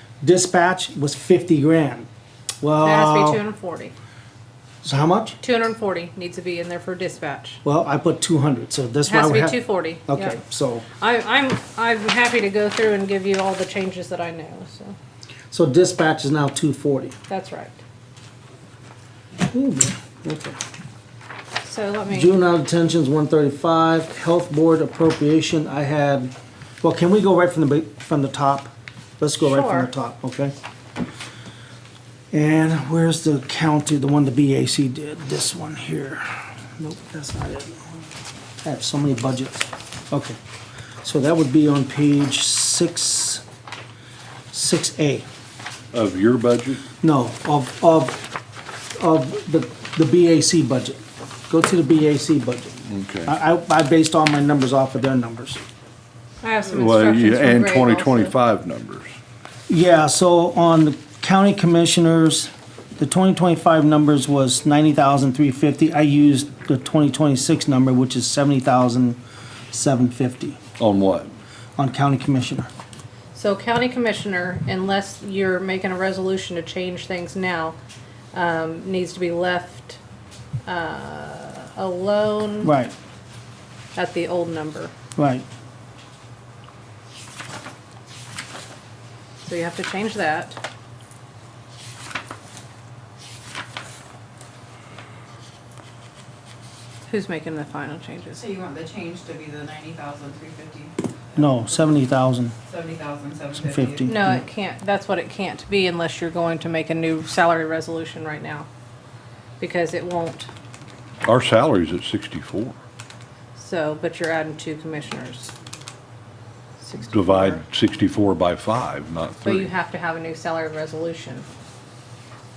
dispatch was fifty grand. Well, It has Oh. to be two hundred and forty. so how much? Two hundred and forty needs to be in there for dispatch. Well, I put two hundred. So that's It why has to we be have. two forty. Okay, so I, I'm, I'm happy to go through and give you all the changes that I know, so, so dispatch is now two forty. that's right. Okay. So let me, Juvenile detention's one thirty-five, health board appropriation, I had, well, can we go right from the, ba- from the top? Let's go right from the Sure. top, okay? And where's the county, the one the BAC did, this one here? Nope, that's not it. I have so many budgets. Okay, so that would be on page six, six A. Of your budget? No, of, of, of the, the BAC budget. Go to the BAC budget. Okay. I, I- I based all my numbers off of their numbers. I have some Well, instructions you- from and Greg twenty also. twenty-five numbers. Yeah, so on the county commissioners, the twenty twenty-five numbers was ninety thousand three fifty. I used the twenty twenty-six number, which is seventy thousand seven fifty On what? on county commissioner. So county commissioner, unless you're making a resolution to change things now, um, needs to be left, uh, alone Right, at the old number. right. So you have to change that. Who's making the final changes? So you want the change to be the ninety thousand, three fifty, No, seventy thousand. seventy thousand, seven Fifty. fifty? No, it can't, that's what it can't be unless you're going to make a new salary resolution right now. Because it won't, Our salary's at sixty-four. so, but you're adding two commissioners. 64. Divide sixty-four by five, not But you three. have to have a new salary resolution.